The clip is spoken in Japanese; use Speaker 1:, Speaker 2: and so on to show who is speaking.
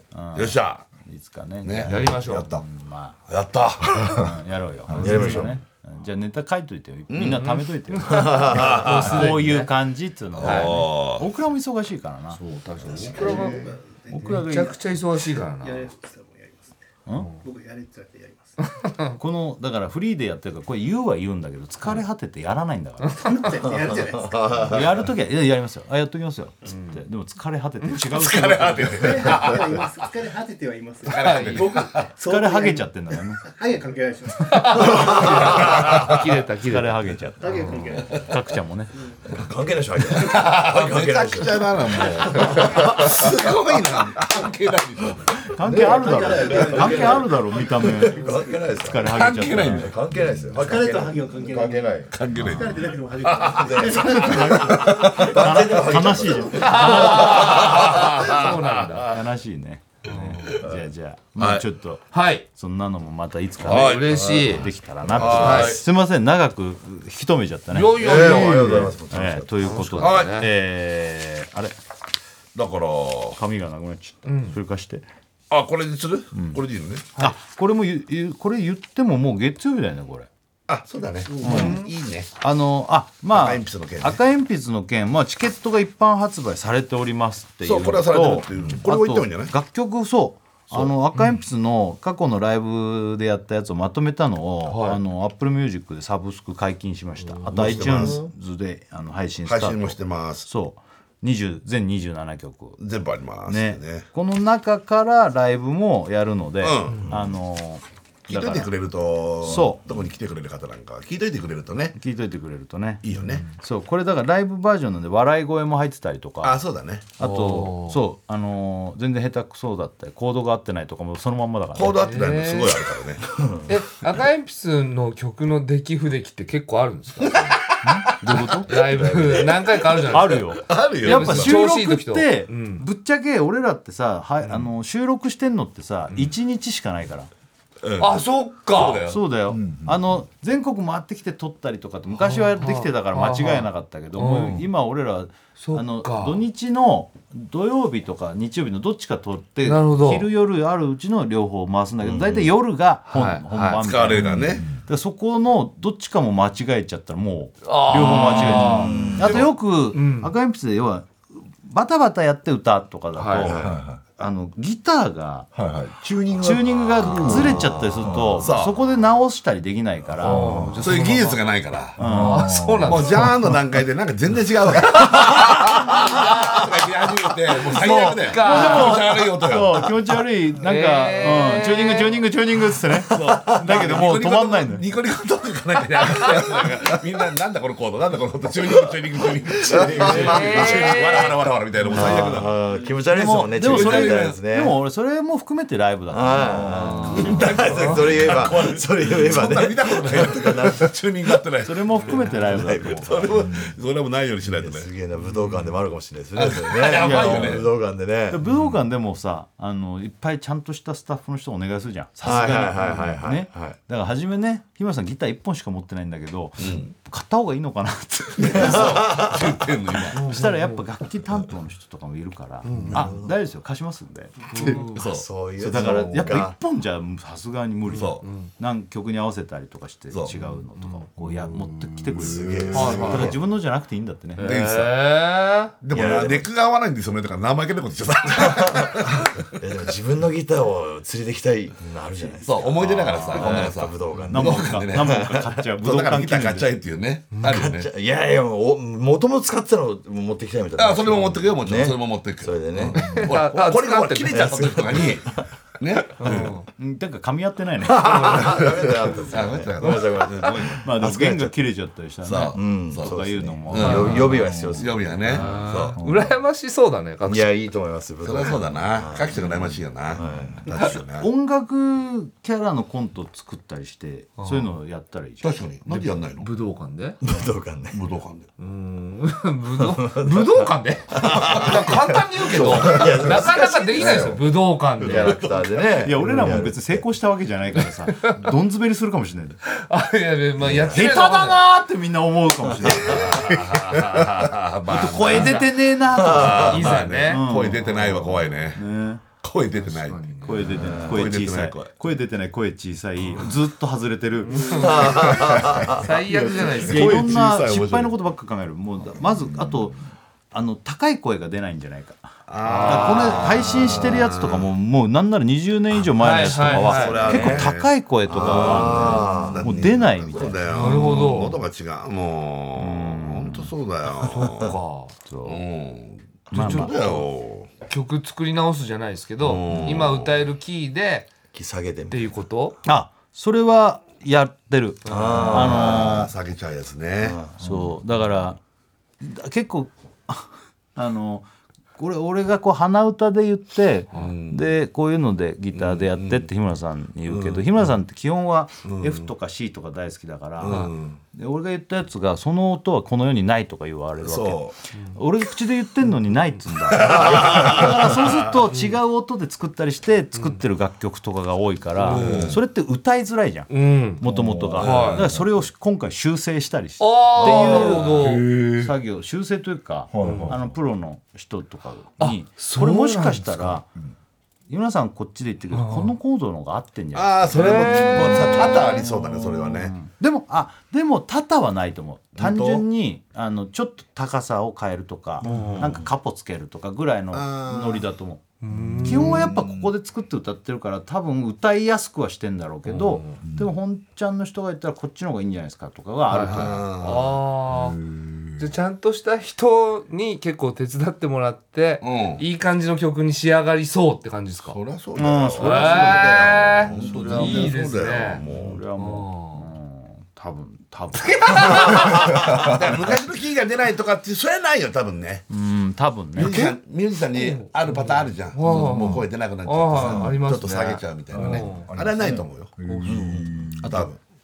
Speaker 1: みよっしゃ
Speaker 2: いつかね。
Speaker 1: ね
Speaker 3: やりましょ
Speaker 1: や
Speaker 3: う
Speaker 1: った
Speaker 2: うんまあ。
Speaker 1: やった
Speaker 2: うんやろうよ。やりましょう。じゃあネタ書いといてよ。みんな貯めといてよ。 こういう感じっていうのをね
Speaker 1: おー
Speaker 2: 僕らも忙しいからな。
Speaker 3: 僕らが
Speaker 2: 僕ら
Speaker 3: めちゃ
Speaker 2: が
Speaker 3: くちゃ忙しいからな
Speaker 4: やれって言ったらもうやります、ね、僕やれって言われてやります
Speaker 2: このだからフリーでやってるからこれ言うは言うんだけど疲れ果ててやらないんだか。
Speaker 4: やるじゃないです から
Speaker 2: やるときはいややりますよ。あやっときますよ。つってでも疲れ果てて違う疲れ
Speaker 1: あで
Speaker 4: 疲れます疲れ果ててはいます僕疲
Speaker 2: 疲れはげちゃってんだからね。
Speaker 4: ハゲは関係ないでしょ
Speaker 3: 切れた切れ
Speaker 2: 疲れ
Speaker 3: た
Speaker 2: はげちゃって。
Speaker 4: ハゲは関係ない
Speaker 2: かくちゃんもね。
Speaker 5: 関係ないでしょ相手関係
Speaker 1: めち
Speaker 5: ない
Speaker 1: ゃ
Speaker 5: で
Speaker 1: く
Speaker 5: しょ
Speaker 1: ちゃだなもうすごいな関係ないでしょ
Speaker 2: 関係あるだろ。関係あるだろ見た目。
Speaker 5: 関係ないですよ
Speaker 2: 疲れは
Speaker 1: 関
Speaker 2: げち
Speaker 1: 係
Speaker 2: ゃっ
Speaker 1: な
Speaker 2: た
Speaker 1: いん
Speaker 2: な
Speaker 1: だよ
Speaker 5: 関係ないですよ
Speaker 4: 疲れとハゲは関係ない
Speaker 5: 関係ない
Speaker 1: 関係ない
Speaker 4: 疲れてなくてもハゲてる
Speaker 5: 万全でもハゲちゃう
Speaker 2: 悲しいじゃんそうなんだ悲しいねねじゃあじゃあもうちょっと
Speaker 3: はい
Speaker 2: そんなのもまたいつか
Speaker 1: は
Speaker 2: ね
Speaker 1: い
Speaker 3: 嬉しい
Speaker 2: できたらなって
Speaker 1: はい
Speaker 2: すいません長く引き止めちゃったね
Speaker 1: よい
Speaker 5: ええあ
Speaker 1: よいよ
Speaker 5: りがとうございます
Speaker 2: ええということで
Speaker 1: はい
Speaker 2: えーあれ
Speaker 1: だから
Speaker 2: 髪がなくなっちゃったそれ貸して
Speaker 1: あこれにするこれでいいのね
Speaker 2: あこれもゆゆこれ言ってももう月曜日だよねこれ
Speaker 1: あそうだねいいね
Speaker 2: あのあまあ
Speaker 1: 赤鉛筆の件ね
Speaker 2: 赤鉛筆の件まあチケットが一般発売されておりますっていう
Speaker 1: そうこれはされてるっていう
Speaker 2: と
Speaker 1: これも言ってもいいんじゃない
Speaker 2: あと楽曲そうあの赤鉛筆の過去のライブでやったやつをまとめたのを、あの Apple Music でサブスク解禁しましたあと iTunes であの配信スタ
Speaker 1: 配
Speaker 2: ート
Speaker 1: 信もしてます
Speaker 2: そう20全27曲
Speaker 1: 全部あります
Speaker 2: ね
Speaker 1: ね
Speaker 2: この中からライブもやるので、
Speaker 1: う
Speaker 2: あの
Speaker 1: 聞いといてくれると
Speaker 2: そう
Speaker 1: どこに来てくれる方なんかは聞いといてくれるとね
Speaker 2: 聞いといてくれるとね
Speaker 1: いいよね
Speaker 2: そうこれだからライブバージョンなんで笑い声も入ってたりとか
Speaker 1: あ
Speaker 2: あ
Speaker 1: そうだね
Speaker 2: とそうあのー全然下手くそだったりコードが合ってないとかもそのまんまだから、
Speaker 1: コード合ってないのすごいあるからね
Speaker 3: え赤鉛筆の曲の出来不出来って結構あるんですか
Speaker 2: どういうこと
Speaker 3: ライブ何回かあるじゃない
Speaker 2: あ
Speaker 3: で
Speaker 2: る
Speaker 3: すか
Speaker 2: よ
Speaker 1: あるよ
Speaker 2: やっぱ
Speaker 1: そ
Speaker 2: 収
Speaker 3: 調子いい
Speaker 2: 録っ
Speaker 3: 時と
Speaker 2: て
Speaker 3: うん
Speaker 2: ぶっちゃけ俺らってさ、はいあの収録してんのってさ、一1日しかないから
Speaker 3: あそっか
Speaker 1: うだよ
Speaker 2: そうだよ、あの全国回ってきて撮ったりとかって昔はやってきてたから間違いなかったけど、
Speaker 3: はあはあ
Speaker 2: もう
Speaker 3: うん
Speaker 2: 今俺ら
Speaker 3: そっか
Speaker 2: あの土日の土曜日とか日曜日のどっちか撮って
Speaker 3: なるほど
Speaker 2: 昼夜あるうちの両方回すんだけど大体、夜が本,、
Speaker 3: はい
Speaker 2: 本番み
Speaker 1: 使わ
Speaker 2: たいな
Speaker 1: れ。るからね
Speaker 2: だからそこのどっちかも間違えちゃったらもう両
Speaker 3: あー
Speaker 2: 方間違えちゃうあとよく
Speaker 3: ん
Speaker 2: 赤鉛筆で要はバタバタやって歌とかだと、
Speaker 3: はいはい
Speaker 2: あのギターが
Speaker 6: はいはいチューニングが
Speaker 2: チューニングがずれちゃったりすると
Speaker 1: そう
Speaker 2: そこで直したりできないから
Speaker 3: じゃあ
Speaker 1: そういう技術がないから
Speaker 3: あそうなん
Speaker 1: も
Speaker 3: で
Speaker 1: う
Speaker 3: す
Speaker 1: ジャーンの段階でなんか全然違うわ。とか言い始めて、もう最悪だよ。気持
Speaker 3: そう
Speaker 1: ち
Speaker 3: か
Speaker 1: 悪い音よ。
Speaker 2: そう気持ち悪いなんか、
Speaker 3: へー
Speaker 2: うん、チューニングチューニングチューニングっつってねだけどもう止まんないのよ
Speaker 1: ニコニコとかかなんかで上がったやつなんかみんななんだこのコードなんだこのコードチューニングチューニングチューニングチューニングチューニングチューニングわらわらわらわらみたいなもう最悪だ。
Speaker 5: あー気持ち悪いですもんね
Speaker 2: でも
Speaker 5: チ
Speaker 2: そ
Speaker 5: ューニングみたいな
Speaker 2: れ
Speaker 5: やつね
Speaker 2: でも俺それも含めてライブだから
Speaker 5: はいだからそれ言えばそれ言えば
Speaker 1: そんなの
Speaker 5: ね
Speaker 1: 見たことないよ。チューニング合ってない。
Speaker 2: それも含めてライブだと
Speaker 1: そ
Speaker 2: 思う
Speaker 1: れもそれもないようにしないとね。
Speaker 5: すげえな武道館でもあるかもしれないですねそれ ね
Speaker 1: やばいよね
Speaker 5: 武道館でね
Speaker 2: で武道館でもさあのいっぱいちゃんとしたスタッフの人お願いするじゃんさ
Speaker 5: は
Speaker 2: す
Speaker 5: いはい
Speaker 2: が
Speaker 5: はいは
Speaker 2: に
Speaker 5: い
Speaker 2: ね
Speaker 5: は
Speaker 2: だ
Speaker 5: い
Speaker 2: から初めね日村さんギター1本しか持ってないんだけど、買った方がいいのかなって
Speaker 1: 言ってんの今。
Speaker 2: そしたらやっぱ楽器担当の人とかもいるから「あ大丈夫ですよ貸しますんで」
Speaker 1: そう。
Speaker 5: そういう
Speaker 2: そうだからやっぱ
Speaker 5: 一
Speaker 2: 一本じゃさすがに無理
Speaker 1: そう
Speaker 2: なん曲に合わせたりとかして違う
Speaker 1: そう
Speaker 2: のとかをこうや持ってきてくれる
Speaker 5: げえすげえ
Speaker 2: はいだから自分のじゃなくていいんだってね
Speaker 1: で
Speaker 3: へー
Speaker 1: でもねネックが合わないんですよね。だから生意気なことしちゃった。
Speaker 5: でも自分のギターを連れてきたいのあるじゃないですか
Speaker 1: そう思い出だからさ、今度さ。
Speaker 5: 武道館
Speaker 2: 何本か
Speaker 1: 武道館でね
Speaker 2: 何本か買っちゃう
Speaker 1: そうだからギター買
Speaker 2: 記
Speaker 1: っ
Speaker 2: 念で
Speaker 1: ちゃえっていうね。あるよね。
Speaker 5: でいやいやもうもともと使ってたのを持ってきたいみたいな
Speaker 1: あそれも持ってくよもちろん、
Speaker 5: ね
Speaker 1: それも持ってく
Speaker 5: それでね
Speaker 1: うんほら
Speaker 3: ああ
Speaker 1: これがほら
Speaker 3: 使って
Speaker 1: 切
Speaker 3: ね
Speaker 1: れちゃった時とかにね うん
Speaker 2: うんだから噛み合ってないね
Speaker 5: ダメだよ
Speaker 1: あごめんなさい
Speaker 5: ごめんなさいごめんなさい
Speaker 2: まあでも弦が切れちゃったりしたら
Speaker 1: さあ
Speaker 2: ね
Speaker 1: そう
Speaker 2: とかいうのも
Speaker 5: よ予備は必要です
Speaker 1: 予備はねそ
Speaker 3: 羨ましそうだね各
Speaker 5: い
Speaker 3: 社
Speaker 5: やいいと思います武
Speaker 1: う
Speaker 5: 道
Speaker 1: そりゃ
Speaker 5: 館
Speaker 1: そうだな書き手が羨ましいよなだってよね
Speaker 2: 音楽キャラのコント作ったりしてそういうのをやったらいいじゃん
Speaker 1: 確かになんでやんないの
Speaker 3: 武道館で
Speaker 5: 武道館ね
Speaker 1: 武道館で
Speaker 3: うーん武道武道館で簡単に言うけどなかなかできないですよ武道館
Speaker 5: キ
Speaker 3: で
Speaker 5: ャラクターでね
Speaker 2: いや俺らも別に成功したわけじゃないからさどんずべりするかも しれない
Speaker 3: あいやいやまあやって
Speaker 2: 下
Speaker 3: み
Speaker 2: 手
Speaker 3: るの
Speaker 2: だなーってみんな思うかもしれない
Speaker 1: あまあ
Speaker 2: 声出てねえなーとか
Speaker 1: いざね
Speaker 2: うん
Speaker 1: 声出てないは怖いね
Speaker 2: ね
Speaker 1: 声出てない
Speaker 2: 声出てない声小さい
Speaker 1: 声出てない声
Speaker 2: 声出てない声小さいずっと外れてる
Speaker 3: 最悪じゃないです
Speaker 2: い
Speaker 3: か
Speaker 2: や
Speaker 1: 声
Speaker 2: いろんな
Speaker 1: 小さい
Speaker 2: 失敗のことばっか考えるもうだまずあとあの高い声が出ないんじゃないかだからこの配信してるやつとかももうなんなら20年以上前のやつとか
Speaker 3: はいはい
Speaker 2: は
Speaker 1: はい
Speaker 2: 結構高い声とかは
Speaker 1: あー
Speaker 2: もう出ないみたいな
Speaker 1: そうだよ
Speaker 3: なるほど
Speaker 1: 音が違うもう本当そうだよ
Speaker 3: か
Speaker 1: うん
Speaker 2: まあ
Speaker 1: ちょ
Speaker 2: ま
Speaker 1: っとだよ
Speaker 3: 曲作り直すじゃないですけど
Speaker 1: うん
Speaker 3: 今歌えるキーで
Speaker 5: き下げてみ
Speaker 3: って
Speaker 5: て
Speaker 3: いうこと
Speaker 2: ああそれはやってるあ
Speaker 1: あー下げちゃうやつね
Speaker 2: のーそうだからだ結構ああの俺俺がこう鼻歌で言って、
Speaker 1: ん
Speaker 2: でこういうのでギターでやってって日村さんに言うけど、日村さんって基本は F とか C とか大好きだから、で俺が言ったやつがその音はこの世にないとか言われるわけ
Speaker 5: そ
Speaker 2: 俺が口で言ってんのにないっつうんだ だからそうすると違う音で作ったりして作ってる楽曲とかが多いから、それって歌いづらいじゃん
Speaker 3: うん
Speaker 2: もともとが、だからそれを今回修正したりして
Speaker 3: あ
Speaker 2: って
Speaker 3: あ
Speaker 2: いう作業修正というか、あのプロの人とかにこれもしかしたら井村さんこっちで言ってるけどこのコードの方が合ってんじゃない
Speaker 5: ああそれももうさ多々ありそうだねそれはね
Speaker 2: でもあでも多々はないと思う単純にあのちょっと高さを変えるとか、なんかカポつけるとかぐらいのノリだと思う。基本はやっぱここで作って歌ってるから多分歌いやすくはしてんだろうけど、でも本ちゃんの人が言ったらこっちの方がいいんじゃないですかとかがあると思う、
Speaker 3: ああじゃあちゃんとした人に結構手伝ってもらって、
Speaker 1: うん
Speaker 3: いい感じの曲に仕上がりそうって感じですか
Speaker 5: そりゃそう
Speaker 2: う
Speaker 5: だ
Speaker 2: ん
Speaker 5: よ
Speaker 2: そ
Speaker 3: え
Speaker 5: 本当だよ
Speaker 3: ー、いいです
Speaker 5: そうだよ
Speaker 3: ね
Speaker 5: も
Speaker 2: 俺はもう、うん、多分多分
Speaker 5: うだから昔のキーが出ないとかってそれはないよ多分ね
Speaker 2: うん多分
Speaker 1: ミ
Speaker 2: ね
Speaker 1: ュージシャンミュージシャンにあるパターンあるじゃんもう声出なくなっちゃって
Speaker 3: あー
Speaker 1: さ
Speaker 3: ありますね
Speaker 1: ちょっと下げちゃうみたいなね
Speaker 5: あ
Speaker 1: あ
Speaker 5: れ
Speaker 1: れはないと思うよ
Speaker 5: 多分
Speaker 2: あと